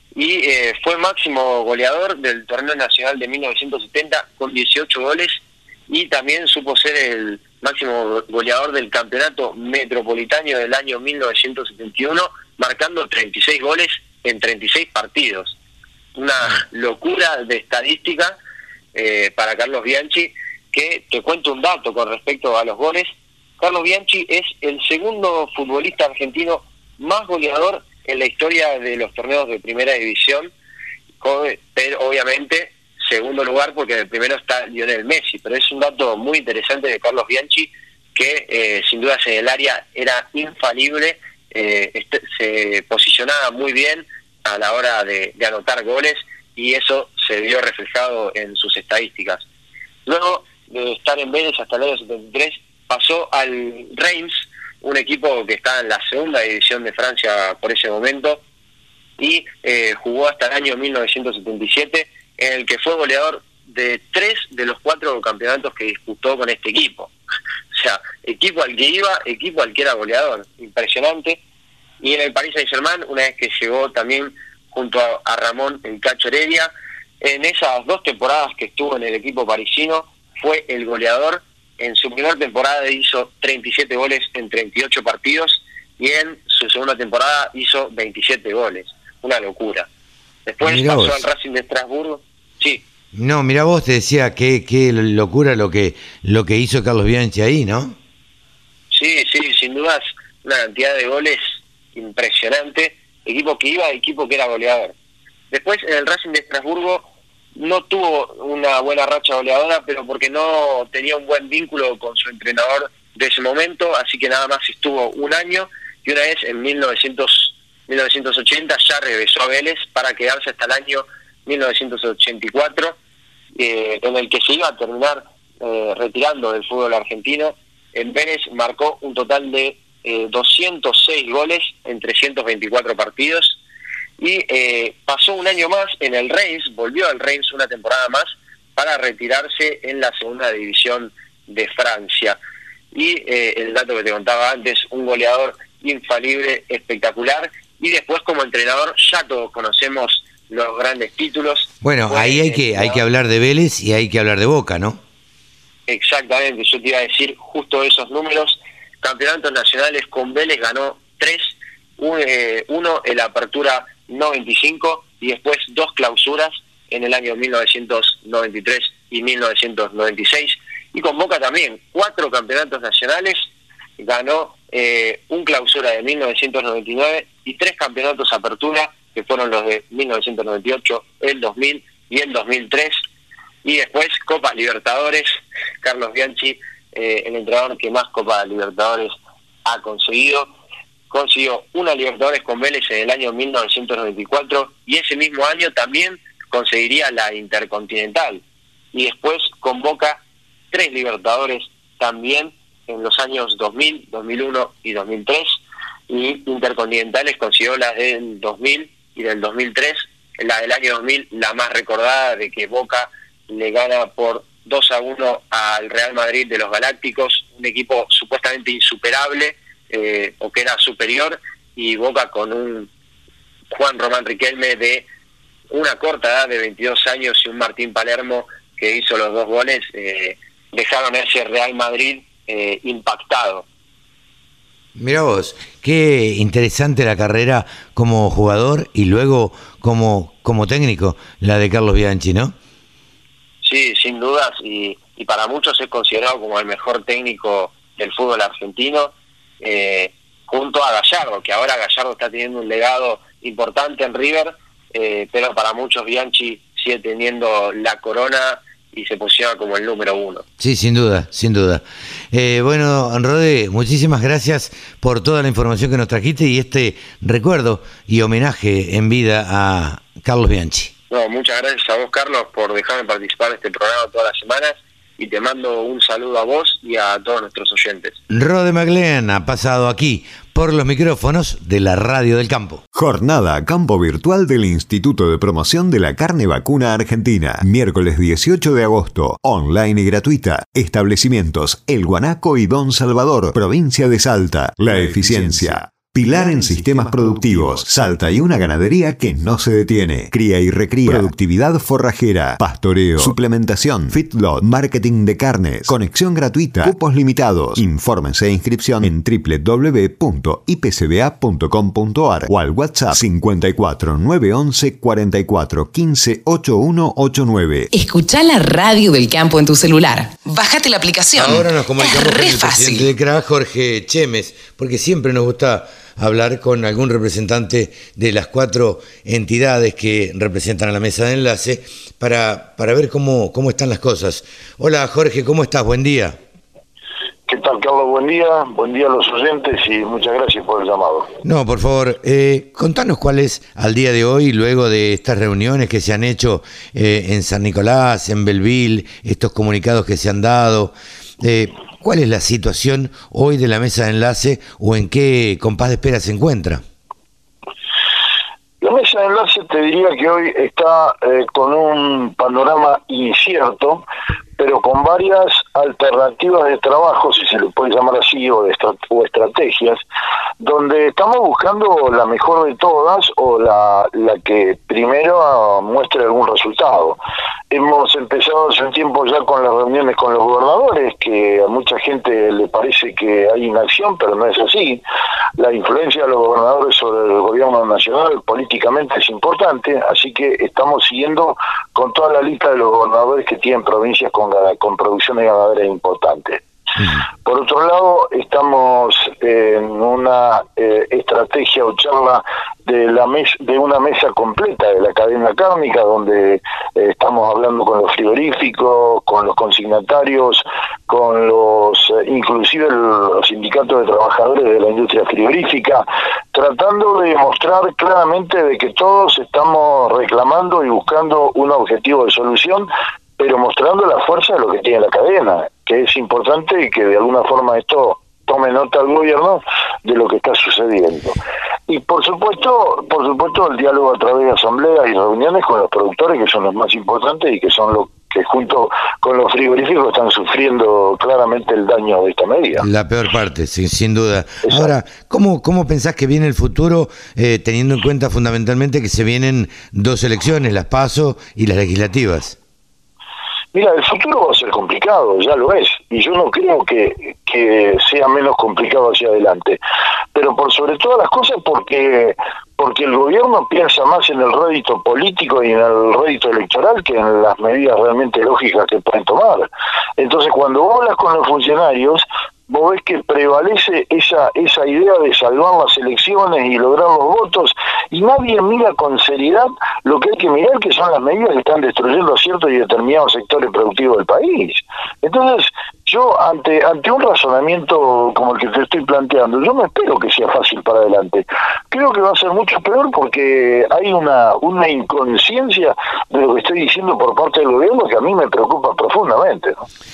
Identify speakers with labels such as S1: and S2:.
S1: y eh, fue máximo goleador del torneo nacional de 1970 con 18 goles y también supo ser el máximo goleador del campeonato metropolitano del año 1971, marcando 36 goles en 36 partidos. Una locura de estadística eh, para Carlos Bianchi, que te cuento un dato con respecto a los goles. Carlos Bianchi es el segundo futbolista argentino más goleador en la historia de los torneos de primera división, pero obviamente segundo lugar porque el primero está Lionel Messi, pero es un dato muy interesante de Carlos Bianchi que eh, sin dudas en el área era infalible, eh, este, se posicionaba muy bien a la hora de, anotar goles y eso se vio reflejado en sus estadísticas. Luego de estar en Vélez hasta el año 73, pasó al Reims, un equipo que está en la segunda división de Francia por ese momento, y eh, jugó hasta el año 1977 en el que fue goleador de tres de los cuatro campeonatos que disputó con este equipo. O sea, equipo al que iba, equipo al que era goleador. Impresionante. Y en el Paris Saint-Germain, una vez que llegó también junto a, Ramón el Cacho Heredia, en esas dos temporadas que estuvo en el equipo parisino, fue el goleador. En su primera temporada hizo 37 goles en 38 partidos y en su segunda temporada hizo 27 goles. Una locura. Después pasó al Racing de Estrasburgo Sí.
S2: No, mira vos te decía qué, qué locura lo que lo que hizo Carlos Bianchi ahí, ¿no?
S1: Sí, sí, sin dudas una cantidad de goles impresionante, equipo que iba, equipo que era goleador. Después en el Racing de Estrasburgo no tuvo una buena racha goleadora, pero porque no tenía un buen vínculo con su entrenador de ese momento, así que nada más estuvo un año y una vez en 1900, 1980 ya regresó a Vélez para quedarse hasta el año 1984, eh, en el que se iba a terminar eh, retirando del fútbol argentino. En Vélez marcó un total de 206 eh, goles en 324 partidos y pasó un año más en el Reims, volvió al Reims una temporada más para retirarse en la segunda división de Francia. Y el dato que te contaba antes, un goleador infalible, espectacular, y después como entrenador ya todos conocemos los grandes títulos.
S2: Bueno, ahí hay que, hay que hablar de Vélez y hay que hablar de Boca, ¿no?
S1: Exactamente, yo te iba a decir justo esos números. Campeonatos nacionales con Vélez ganó tres, eh, uno en la apertura 95 y después dos clausuras en el año 1993 y 1996. Y con Boca también, cuatro campeonatos nacionales, ganó eh, un clausura de 1999 y tres campeonatos apertura que fueron los de 1998, el 2000 y el 2003. Y después Copas Libertadores, Carlos Bianchi, eh, el entrenador que más Copas Libertadores ha conseguido. Consiguió una Libertadores con Vélez en el año 1994 y ese mismo año también conseguiría la Intercontinental. Y después convoca tres Libertadores también en los años 2000, 2001 y 2003 y Intercontinentales consiguió las del 2000 y del 2003, la del año 2000, la más recordada de que Boca le gana por 2 a 1 al Real Madrid de los Galácticos, un equipo supuestamente insuperable eh, o que era superior, y Boca con un Juan Román Riquelme de una corta edad de 22 años y un Martín Palermo que hizo los dos goles, eh, dejaron a ese Real Madrid eh, impactado.
S2: Mira vos, qué interesante la carrera como jugador y luego como, como técnico, la de Carlos Bianchi, ¿no?
S1: Sí, sin dudas, y, y para muchos es considerado como el mejor técnico del fútbol argentino, eh, junto a Gallardo, que ahora Gallardo está teniendo un legado importante en River, eh, pero para muchos Bianchi sigue teniendo la corona y se posiciona como el número uno.
S2: Sí, sin duda, sin duda. Eh, bueno, Rode, muchísimas gracias por toda la información que nos trajiste y este recuerdo y homenaje en vida a Carlos Bianchi.
S1: No, muchas gracias a vos, Carlos, por dejarme participar en este programa todas las semanas y te mando un saludo a vos y a todos nuestros oyentes.
S2: Rode Maglean ha pasado aquí por los micrófonos de la Radio del Campo.
S3: Jornada Campo Virtual del Instituto de Promoción de la Carne Vacuna Argentina. Miércoles 18 de agosto. Online y gratuita. Establecimientos El Guanaco y Don Salvador, provincia de Salta. La eficiencia. Pilar en sistemas productivos. Salta y una ganadería que no se detiene. Cría y recría. Productividad forrajera. Pastoreo. Suplementación. Fitlot. Marketing de carnes. Conexión gratuita. Cupos limitados. Infórmense e inscripción en www.ipcba.com.ar o al WhatsApp 54 911 44 15 8189.
S4: Escucha la radio del campo en tu celular. Bájate la aplicación.
S2: Ahora nos comunicamos
S4: es
S2: con
S4: re
S2: el presidente
S4: fácil.
S2: de CRA, Jorge Chemes, porque siempre nos gusta hablar con algún representante de las cuatro entidades que representan a la mesa de enlace para, para ver cómo, cómo están las cosas. Hola Jorge, ¿cómo estás? Buen día.
S5: ¿Qué tal, Carlos? Buen día. Buen día a los oyentes y muchas gracias por el llamado.
S2: No, por favor, eh, contanos cuál es al día de hoy, luego de estas reuniones que se han hecho eh, en San Nicolás, en Belville, estos comunicados que se han dado. eh, ¿Cuál es la situación hoy de la mesa de enlace o en qué compás de espera se encuentra?
S5: La mesa de enlace te diría que hoy está eh, con un panorama incierto, pero con varias alternativas de trabajo, si se le puede llamar así, o, de estra- o estrategias, donde estamos buscando la mejor de todas o la, la que primero muestre algún resultado. Hemos empezado hace un tiempo ya con las reuniones con los gobernadores, que a mucha gente le parece que hay inacción, pero no es así. La influencia de los gobernadores sobre el gobierno nacional políticamente es importante, así que estamos siguiendo con toda la lista de los gobernadores que tienen provincias con, gana- con producciones ganaderas importantes. Por otro lado, estamos en una eh, estrategia o charla de la mes, de una mesa completa de la cadena cárnica, donde eh, estamos hablando con los frigoríficos, con los consignatarios, con los, eh, inclusive los sindicatos de trabajadores de la industria frigorífica, tratando de mostrar claramente de que todos estamos reclamando y buscando un objetivo de solución pero mostrando la fuerza de lo que tiene la cadena, que es importante y que de alguna forma esto tome nota al gobierno de lo que está sucediendo. Y por supuesto, por supuesto el diálogo a través de asambleas y reuniones con los productores que son los más importantes y que son los que junto con los frigoríficos están sufriendo claramente el daño de esta medida.
S2: La peor parte, sin, sin duda. Ahora, ¿cómo, ¿cómo pensás que viene el futuro, eh, teniendo en cuenta fundamentalmente que se vienen dos elecciones, las PASO y las legislativas?
S5: Mira, el futuro va a ser complicado, ya lo es, y yo no creo que, que sea menos complicado hacia adelante, pero por sobre todas las cosas porque porque el gobierno piensa más en el rédito político y en el rédito electoral que en las medidas realmente lógicas que pueden tomar. Entonces, cuando hablas con los funcionarios, vos ves que prevalece esa esa idea de salvar las elecciones y lograr los votos y nadie mira con seriedad lo que hay que mirar que son las medidas que están destruyendo ciertos y determinados sectores productivos del país. Entonces, yo ante ante un razonamiento como el que te estoy planteando, yo no espero que sea fácil para adelante. Creo que va a ser mucho peor porque hay una una inconsciencia de lo que estoy diciendo por parte del gobierno que a mí me preocupa profundamente.